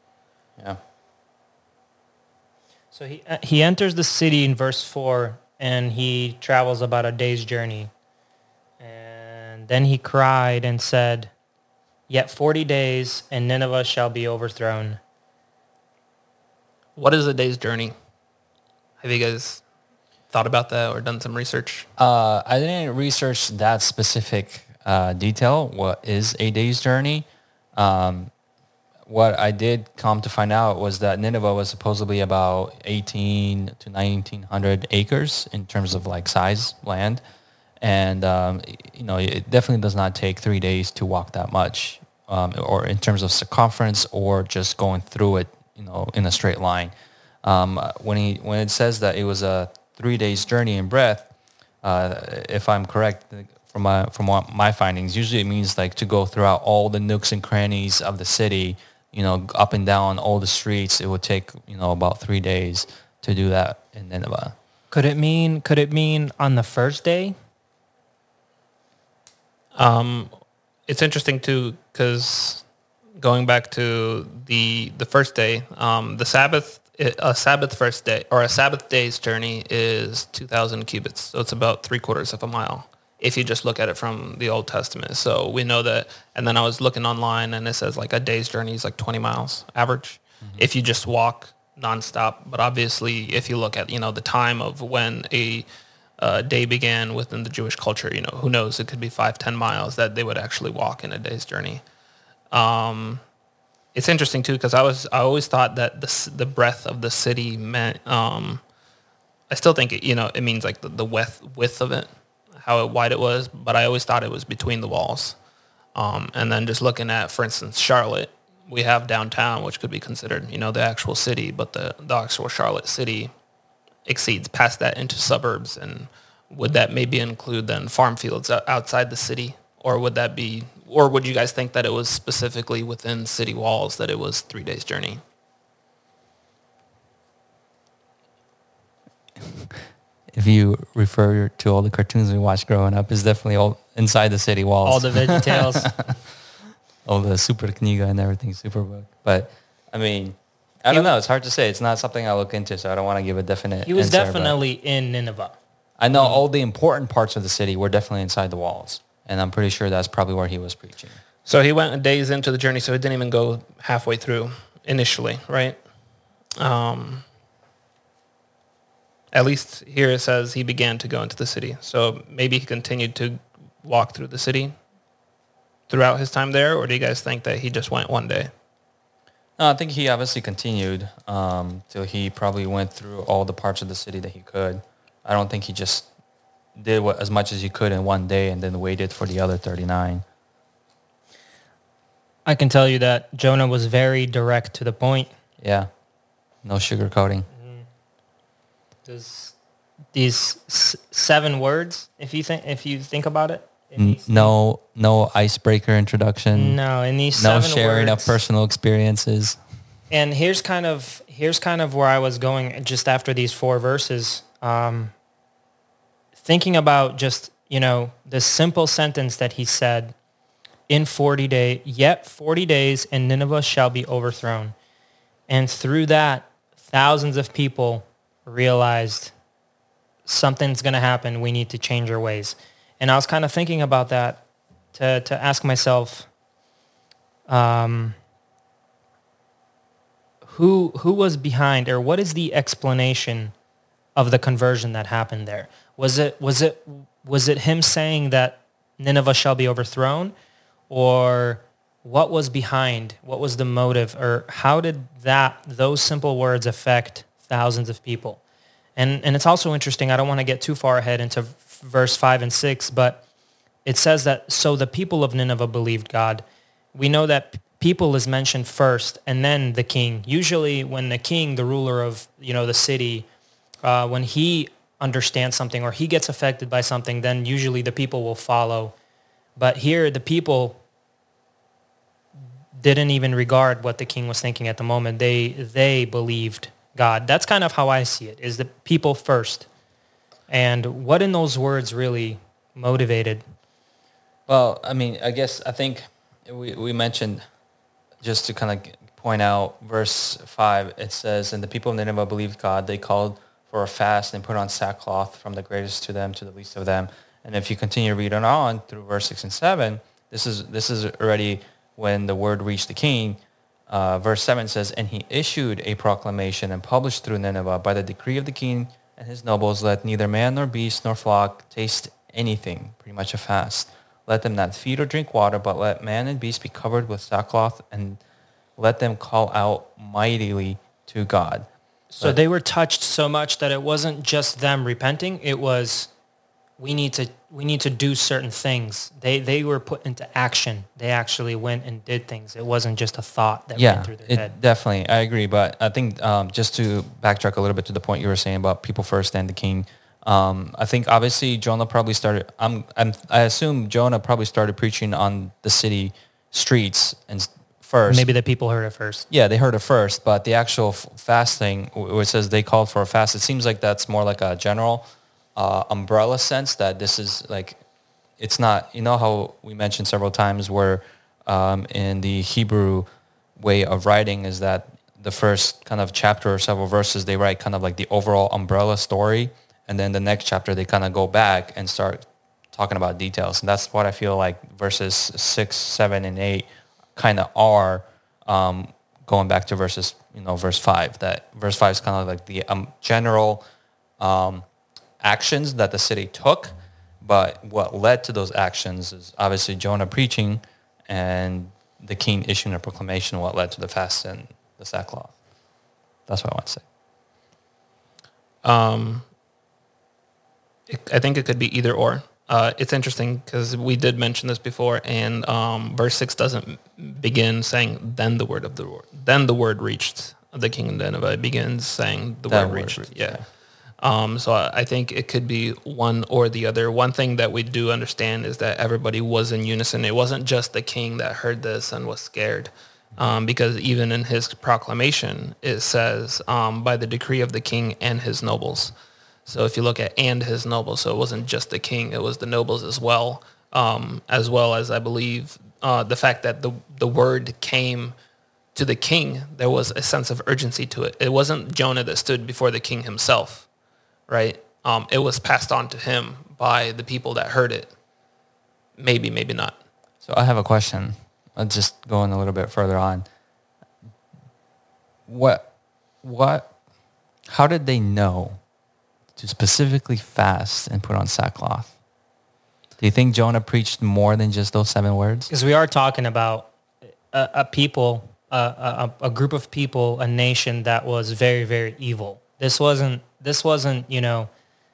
Yeah. So he uh, he enters the city in verse four, and he travels about a day's journey. And then he cried and said, "Yet forty days, and Nineveh shall be overthrown." What is a day's journey? Have you guys thought about that or done some research? Uh, I didn't research that specific uh, detail. What is a day's journey? Um, what I did come to find out was that Nineveh was supposedly about 18 to 1900 acres in terms of like size land. and um, you know it definitely does not take three days to walk that much, um, or in terms of circumference, or just going through it, you know, in a straight line. Um, when he when it says that it was a three days journey in breadth, uh, if I'm correct from my from what my findings, usually it means like to go throughout all the nooks and crannies of the city, you know, up and down all the streets. It would take you know about three days to do that in Nineveh. Could it mean could it mean on the first day? Um, it's interesting too because going back to the the first day, um, the Sabbath a Sabbath first day or a Sabbath day's journey is two thousand cubits, so it's about three quarters of a mile if you just look at it from the Old Testament. So we know that. And then I was looking online, and it says like a day's journey is like twenty miles average mm-hmm. if you just walk nonstop. But obviously, if you look at you know the time of when a uh, day began within the Jewish culture, you know who knows? It could be five, ten miles that they would actually walk in a day's journey. Um, it's interesting too because I was I always thought that the the breadth of the city meant. Um, I still think it, you know it means like the, the width width of it, how wide it was, but I always thought it was between the walls. Um, and then just looking at, for instance, Charlotte, we have downtown, which could be considered, you know, the actual city, but the, the actual Charlotte city exceeds past that into suburbs. And would that maybe include then farm fields outside the city? Or would that be, or would you guys think that it was specifically within city walls that it was three days journey? if you refer to all the cartoons we watched growing up, is definitely all inside the city walls. All the Veggie Tales. all the Super Kniga and everything, Superbook. But I mean, I don't know. It's hard to say. It's not something I look into, so I don't want to give a definite. He was answer, definitely in Nineveh. I know all the important parts of the city were definitely inside the walls, and I'm pretty sure that's probably where he was preaching. So he went days into the journey, so he didn't even go halfway through initially, right? Um, at least here it says he began to go into the city. So maybe he continued to walk through the city throughout his time there, or do you guys think that he just went one day? No, I think he obviously continued um, till he probably went through all the parts of the city that he could. I don't think he just did what, as much as he could in one day and then waited for the other 39. I can tell you that Jonah was very direct to the point. Yeah. No sugarcoating. These s- seven words, if you think if you think about it, no, no icebreaker introduction. No, in these no sharing words, of personal experiences. And here's kind of here's kind of where I was going just after these four verses. Um, thinking about just you know the simple sentence that he said in 40 days yet 40 days and nineveh shall be overthrown and through that thousands of people realized something's going to happen we need to change our ways and I was kind of thinking about that to, to ask myself, um, who, who was behind or what is the explanation of the conversion that happened there? Was it, was it, was it him saying that Nineveh shall be overthrown or what was behind? What was the motive or how did that, those simple words affect thousands of people? And, and it's also interesting. I don't want to get too far ahead into verse 5 and 6, but it says that, so the people of Nineveh believed God. We know that people is mentioned first and then the king. Usually when the king, the ruler of, you know, the city, uh, when he understands something or he gets affected by something, then usually the people will follow. But here the people didn't even regard what the king was thinking at the moment. They, they believed God. That's kind of how I see it, is the people first. And what in those words really motivated? Well, I mean, I guess I think we, we mentioned just to kind of point out verse 5, it says, And the people of Nineveh believed God. They called for a fast and put on sackcloth from the greatest to them to the least of them. And if you continue reading on through verse 6 and 7, this is, this is already when the word reached the king. Uh, verse 7 says, And he issued a proclamation and published through Nineveh by the decree of the king and his nobles let neither man nor beast nor flock taste anything, pretty much a fast. Let them not feed or drink water, but let man and beast be covered with sackcloth, and let them call out mightily to God. So but, they were touched so much that it wasn't just them repenting, it was we need to we need to do certain things. They they were put into action. They actually went and did things. It wasn't just a thought that yeah, went through their it head. definitely. I agree, but I think um, just to backtrack a little bit to the point you were saying about people first and the king. Um, I think obviously Jonah probably started. I'm, I'm I assume Jonah probably started preaching on the city streets and first. Maybe the people heard it first. Yeah, they heard it first, but the actual f- fasting, wh- where it says they called for a fast, it seems like that's more like a general uh, umbrella sense that this is like, it's not, you know how we mentioned several times where um, in the Hebrew way of writing is that the first kind of chapter or several verses, they write kind of like the overall umbrella story. And then the next chapter, they kind of go back and start talking about details. And that's what I feel like verses six, seven, and eight kind of are um, going back to verses, you know, verse five. That verse five is kind of like the um, general um, actions that the city took, but what led to those actions is obviously Jonah preaching and the king issuing a proclamation. What led to the fast and the sackcloth. That's what I want to say. Um, it, I think it could be either or. Uh, it's interesting because we did mention this before, and um, verse six doesn't begin saying "then the word of the Lord." Then the word reached the king of Nineveh. It begins saying the That word word reached. reached, yeah. Um, so I think it could be one or the other. One thing that we do understand is that everybody was in unison. It wasn't just the king that heard this and was scared, um, because even in his proclamation, it says, um, by the decree of the king and his nobles. So if you look at and his nobles, so it wasn't just the king, it was the nobles as well, um, as well as I believe uh, the fact that the, the word came to the king, there was a sense of urgency to it. It wasn't Jonah that stood before the king himself, right? Um, it was passed on to him by the people that heard it. Maybe, maybe not. So I have a question. I'll just going a little bit further on. What, what, how did they know to specifically fast and put on sackcloth? Do you think Jonah preached more than just those seven words? Because we are talking about a, a people, a, a, a group of people, a nation that was very, very evil. This wasn't, this wasn't, you know,